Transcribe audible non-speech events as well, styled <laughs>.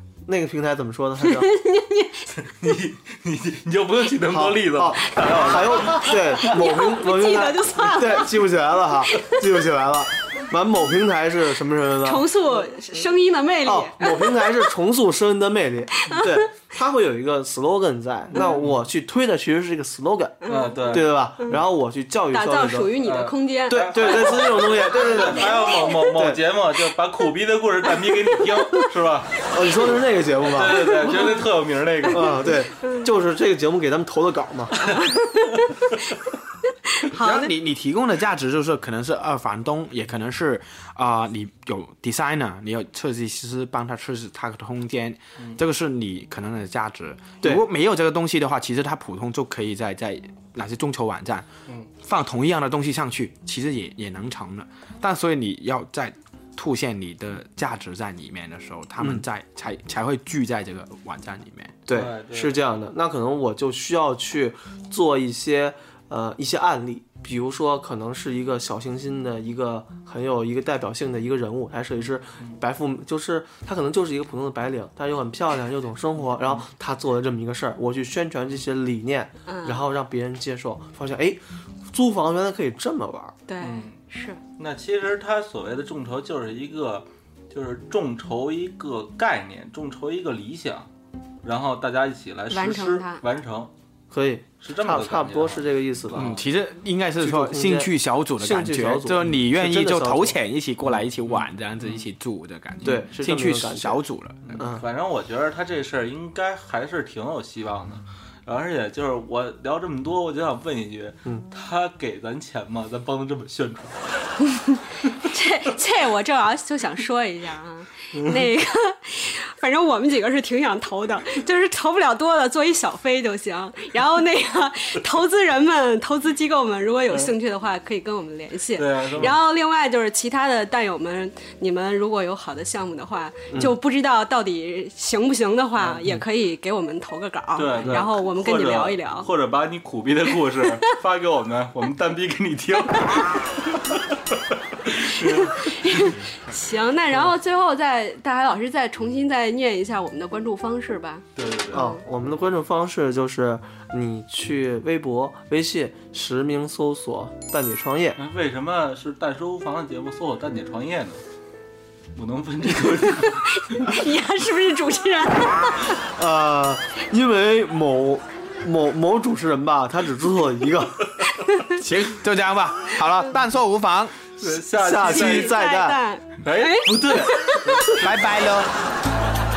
那个平台怎么说呢？他叫 <laughs> 你你就不用举那么多例子好了 <laughs> 好。还有 <laughs> 对某平某平台就算了对记不起来了哈，记不起来了。完某平台是什么什么的？重塑声音的魅力，呃哦，某平台是重塑声音的魅 <laughs> 力，对，它会有一个 slogan 在。那嗯我去推的其实是一个 slogan，嗯，对对吧？然后我去教育打消造费者属，于你的空间，嗯对对对，是这种东西，对对对。还有某某某对节目，就把苦逼的故事蛋逼给 <laughs> 你听，是吧？哦，你说的是那个节目吧？对对对， <laughs> 觉得特有名儿那个。嗯，对，就是这个节目给咱们投的稿嘛。然后你你提供的价值就是可能是二房东，也可能是啊、你有 designer，你有设计师帮他设计他的空间，这个是你可能的价值。对如果没有这个东西的话，其实他普通就可以在在哪些众筹网站，放同一样的东西上去，其实也也能成的。但所以你要在凸现你的价值在里面的时候，他们在、才才会聚在这个网站里面。对哎对，对是这样的。那可能我就需要去做一些呃一些案例，比如说可能是一个小清新的一个很有一个代表性的一个人物，他设计师嗯白富，就是他可能就是一个普通的白领，但是又很漂亮，又懂生活，然嗯后他做了这么一个事儿，我去宣传这些理念，然后让别人接受，发现哎，租房原来可以这么玩儿。对， <laughs> 是，那其实它所谓的众筹就是一个，就是众筹一个概念，众筹一个理想，然后大家一起来实完施成它完成。可以，是这么差个啊差感不觉多哈是这个意思吧？嗯，其实应该是说居住空间兴趣小组的感兴趣小觉，组就是你愿是意真的就小投组嗯钱一起过来一起玩，这样子一起住的感觉。对是这兴么趣一个感觉小组 <laughs> 了。嗯反正我觉得他这事儿应该还是挺有希望的。而且就是我聊这么多，我就想问一句，他给咱钱吗？咱帮他这么宣传，这这我正好就想说一下啊，嗯那个，反正我们几个是挺想投的，就是投不了多的，做一小飞就行。然后那个 <laughs> 投资人们、投资机构们，如果有兴趣的话，可以跟我们联系。对啊是吧然后另外就是其他的蛋友们，你们如果有好的项目的话，嗯就不知道到底行不行的话，也可以给我们投个稿，对对然后我们跟你或者聊一聊。或者把你苦逼的故事发给我们，我们单逼给你听。 <laughs> 行，那然后最后再大海老师再重新再念一下我们的关注方 <laughs> 式吧。对对对，哦，我们的关注方式就是你去微博、微信实名搜索“伴侣创业哎为什么是蛋叔房的节目搜索蛋姐创业呢？我能问这个？你还是不是主持人？”，啊呃，因为某某某主持人吧，他只注册了一个，行，就这样吧。好了， <laughs> 但说无妨，下下期再再战。哎，不对。拜拜喽。